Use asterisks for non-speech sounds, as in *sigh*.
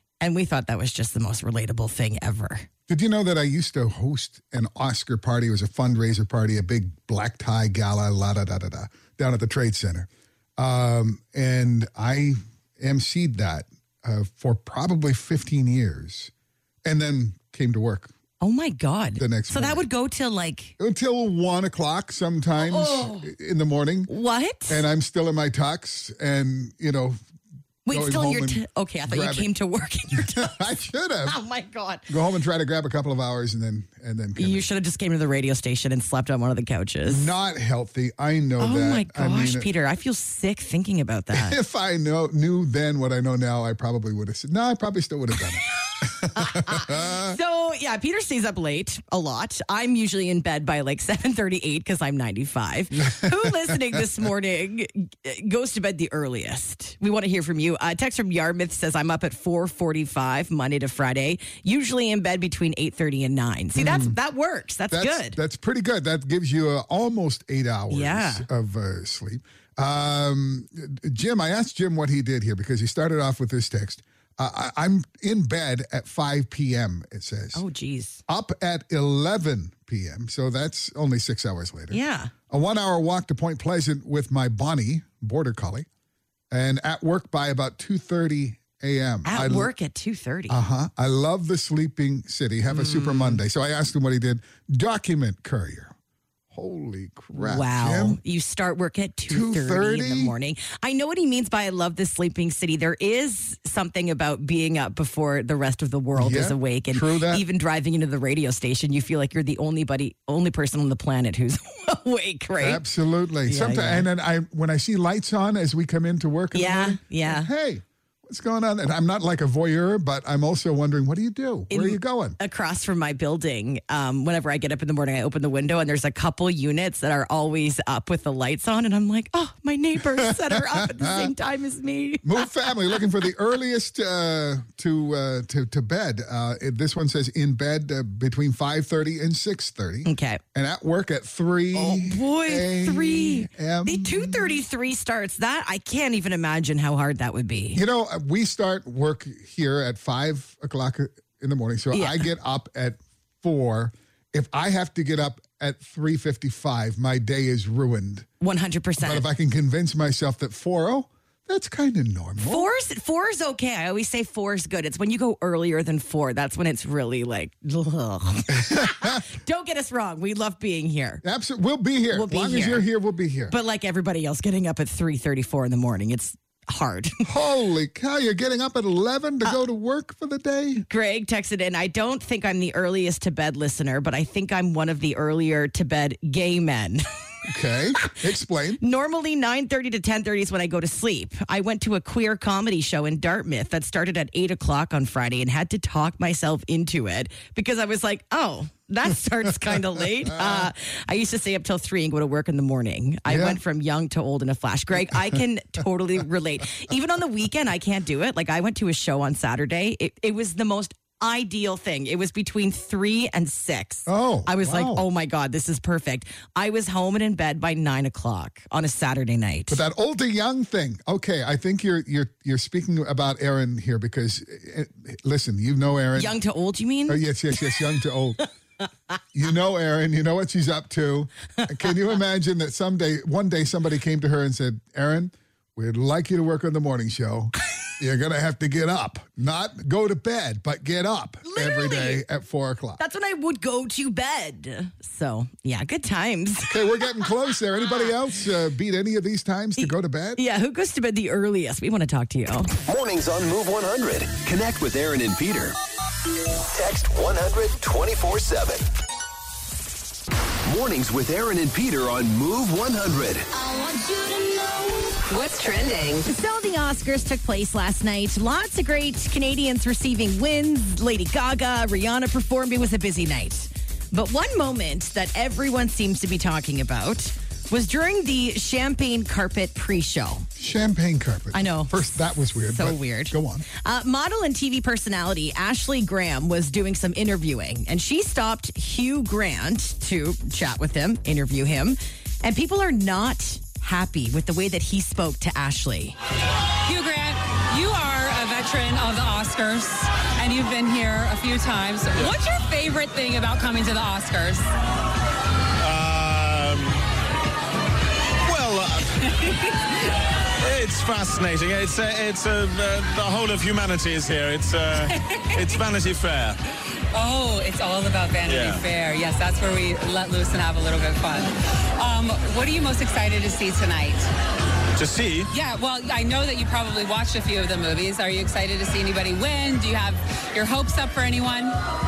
And we thought that was just the most relatable thing ever. Did you know that I used to host an Oscar party? It was a fundraiser party, a big black tie gala, la da da da da, down at the Trade Center. Um, and I emceed that uh, for probably 15 years and then came to work Oh my God. The next So morning. that would go till like, until one o'clock sometimes Oh. in the morning. what? And I'm still in my tux and, you know, *laughs* Wait, going still in home your, and t- okay, I thought you grabbing- came to work in *laughs* your t- I should *laughs* Oh have. my God. Go home and try to grab a couple of hours and then, and then come You in. should have just came to the radio station and slept on one of the couches. Not healthy. I know oh that. my I gosh, mean, Peter, I feel sick *laughs* thinking about that. *laughs* if I know knew then what I know now, I probably would have said no. I probably still would have done it. so yeah, Peter stays up late a lot. I'm usually in bed by like *laughs* 7:38 because I'm *laughs* 95. Who listening this morning g- goes to bed the earliest? We want to hear from you. Uh, text from Yarmouth says I'm up at 4:45 Monday to Friday. Usually in bed between 8:30 and 9. See, that's that works. That's, Mm. that's, good. That's pretty good. That gives you uh, almost eight hours Yeah. of uh, sleep. Um, Jim, I asked Jim what he did here because he started off with this text. Uh, I, I'm in bed at 5 p.m., it says. oh, geez. Up at 11 p.m., so that's only six hours later. Yeah. A one hour walk to Point Pleasant with my Bonnie, border collie, and at work by about 2.30 a.m. At I- work at 2:30. uh huh. I love the sleeping city. Have a super Mm. Monday. So I asked him what he did. Document courier. Holy crap! Wow. Jim. You start work at 2.30 in the 2:30? morning. I know what he means by I love the sleeping city. There is something about being up before the rest of the world is Yeah, awake. And true that. even driving into the radio station, you feel like you're the only buddy, only person on the planet who's *laughs* awake, right? Absolutely. Sometimes, yeah. and then I when I see lights on as we come in to work. in the Yeah, morning, yeah. Hey, what's going on? And I'm not like a voyeur, but I'm also wondering, what do you do? Where are you going? across from my building, um, whenever I get up in the morning, I open the window and there's a couple units that are always up with the lights on. And I'm like, oh, my neighbors that are up at the *laughs* same time as me. Move family looking *laughs* for the earliest uh, to uh, to to bed. Uh, it- this one says in bed uh, between five thirty and six thirty, Okay. and at work at three. Oh boy, three. a.m.. The two thirty three starts. That I can't even imagine how hard that would be. You know, uh, we start work here at five o'clock in the morning, so I get up at four. If I have to get up at three fifty-five, my day is ruined. One hundred But percent. if I can convince myself that four oh, that's kind of normal. Four's four is okay. I always say four is good. It's when you go earlier than four. That's when it's really like. *laughs* ugh. Don't get us wrong. We love being here, Absolutely, we'll be here. We'll as be long as here. you're here, we'll be here. but like everybody else, getting up at three thirty four in the morning, it's hard. *laughs* Holy cow! You're getting up at eleven to go to work for the day. Greg texted in. I don't think I'm the earliest to bed listener, but I think I'm one of the earlier to bed gay men. *laughs* Okay, explain. Normally 9:30 to 10:30 is when I go to sleep. I went to a queer comedy show in Dartmouth that started at 8 o'clock on Friday and had to talk myself into it because I was like, oh, that *laughs* starts kind of *laughs* late. Uh, I used to stay up till 3 and go to work in the morning. I Yeah. went from young to old in a flash. Greg, I *laughs* can totally relate. Even on the weekend, I can't do it. Like I went to a show on Saturday. It, it was the most ideal thing. It was between 3 and 6. Oh, I was like, wow. oh my God, this is perfect. I was home and in bed by nine o'clock on a Saturday night. But that old to young thing. Okay, I think you're you're you're speaking about Aaron here because, uh, uh, listen, you know Aaron. Young to old, you mean? Oh, yes, yes, yes, young to old. You know Erin, you know what she's up to. Can you imagine that someday, one day, somebody came to her and said, Erin, we'd like you to work on the morning show. You're going to have to get up, not go to bed, but get up every Literally. day at four o'clock. That's when I would go to bed. So, yeah, good times. *laughs* Okay, we're getting close there. Anybody else uh, beat any of these times to go to bed? yeah, who goes to bed the earliest? We want to talk to you. Mornings on Move 100. Connect with Aaron and Peter. Text 100 24 7. Mornings with Aaron and Peter on Move 100. What's trending? So the Oscars took place last night. Lots of great Canadians receiving wins. Lady Gaga, Rihanna performed. It was a busy night. But one moment that everyone seems to be talking about was during the Champagne Carpet pre-show. Champagne carpet. I know. First, that was weird. So but weird. Go on. Uh, model and TV personality Ashley Graham was doing some interviewing, and she stopped Hugh Grant to chat with him, interview him, and people are not happy with the way that he spoke to Ashley. Hugh Grant, you are a veteran of the Oscars and you've been here a few times. What's your favorite thing about coming to the Oscars? Um, well, uh, it's fascinating. It's uh, it's uh, the, the whole of humanity is here. It's uh, it's Vanity Fair. Oh, it's all about Vanity Yeah. Fair. Yes, that's where we let loose and have a little bit of fun. Um, what are you most excited to see tonight? To see, Yeah, well, I know that you probably watched a few of the movies. Are you excited to see anybody win? Do you have your hopes up for anyone?